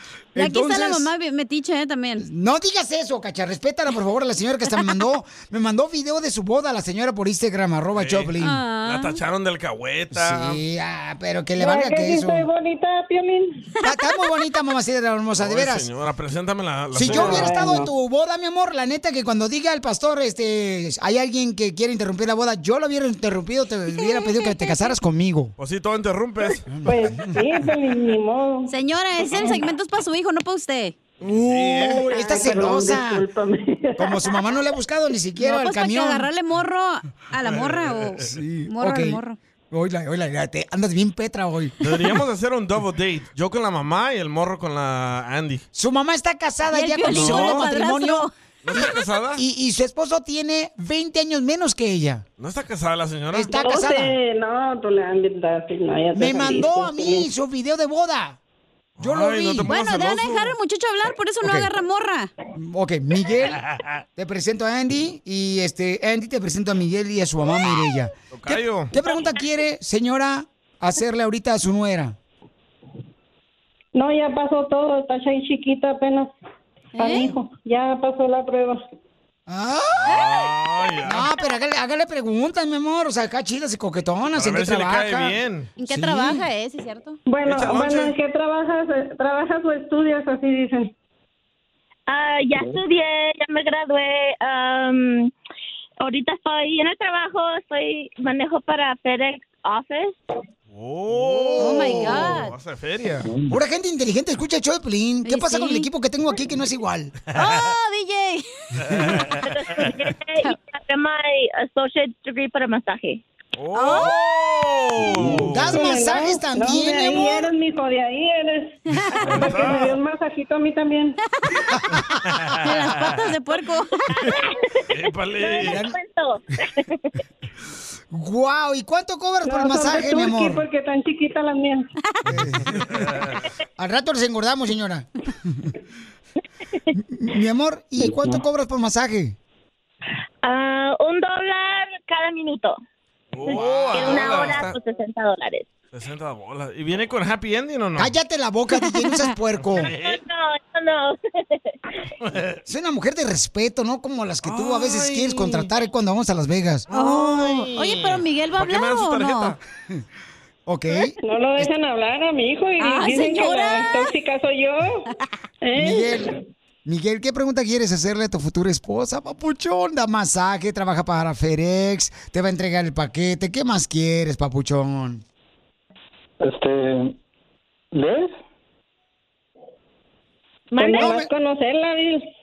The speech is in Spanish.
Y aquí está la Entonces- mamá bien metiche, ¿eh? También. No digas eso, cacha. Respétala, por favor, a la señora que hasta me mandó. Me mandó video de su boda la señora por Instagram, arroba Choplin. Ah. La tacharon del cahueta. Sí, ah, pero que le valga que eso. bonita, Piolín. Está, está muy bonita, mamacita hermosa, de Ay, veras. Señora, preséntame la. la Si yo señora. hubiera estado en tu boda, mi amor, la neta que cuando diga el pastor, este, hay alguien que quiere interrumpir la boda, yo lo hubiera interrumpido, te hubiera pedido que te casaras conmigo. Pues sí, todo interrumpes. Pues sí, ni modo. Señora, ese segmento es para su hijo, no para usted. Uh, está celosa. Como su mamá no le ha buscado ni siquiera no, al pues camión. para que agarrarle morro a la morra o morro ok. al morro. Oila, oila, oila, te andas bien petra hoy. Deberíamos hacer un double date. Yo con la mamá y el morro con la Andy. Su mamá está casada Y el ya con Piolín su con el matrimonio. ¿No está casada? Y, y su esposo tiene 20 años menos que ella. ¿No está casada la señora? Está casada. no, tú le andas no, ya te Me mandó a saliste, mí su video de boda. Yo lo Ay, vi. no te pongas Bueno, deben dejar al muchacho hablar, por eso no Ok. Mm, agarra morra. Ok, Miguel, te presento a Andy y este Andy te presento a Miguel y a su mamá Mireya. ¿Qué, qué pregunta quiere, señora, hacerle ahorita a su nuera? No, ya pasó todo, está ahí chiquita apenas. Para ¿Eh? mi hijo, ya pasó la prueba. No, pero hágale, hágale preguntas, mi amor. O sea, acá chidas y coquetonas. Para ¿En qué ver si le trabaja? cae bien. ¿En qué Sí. trabaja, eh? ¿Sí es cierto? Bueno, Esta noche- bueno, ¿en qué trabajas? eh, ¿Trabajas o estudias? Así dicen. Ah, ya estudié, ya me gradué. am, ahorita estoy en el trabajo, estoy manejo para FedEx Office. Oh, Oh, my God. Vas a feria. Pura gente inteligente, escucha el show de Piolín. ¿Qué Sí, pasa con sí. el equipo que tengo aquí que no es igual? ¡Oh, DJ! Y saqué my associate degree para masaje. ¡Oh! ¿Das Sí, masajes no, también, de mi ahí amor? eres, mijo, de ahí eres. Porque me dio un masajito a mí también. las patas de puerco. Épale. ¡Guau! ¿Y cuánto cobras por el No, son de masaje, mi Turkey, amor? porque tan chiquita la mía. Al rato les engordamos, señora. mi amor, ¿y cuánto cobras por masaje? Ah, un dólar cada minuto. Oh, en una ahora hora, está- pues 60 dólares. 60 bolas. ¿Y viene con happy ending o no? Cállate la boca, DJ, no seas puerco. No, eso no. Es una mujer de respeto, ¿no? Como las que tú a veces quieres contratar cuando vamos a Las Vegas. Ay. Oye, pero Miguel va a ¿Para qué me hablar dan su o no. tarjeta? Ok. No lo dejan hablar a mi hijo y Ah, dicen que señora. la tóxica soy yo. ¿Eh? Miguel, Miguel, ¿qué pregunta quieres hacerle a tu futura esposa? Papuchón, da masaje, trabaja para Ferex, te va a entregar el paquete. ¿Qué más quieres, papuchón? Este, ¿lees? Pues ¿Mande? nada más conocerla, Bill.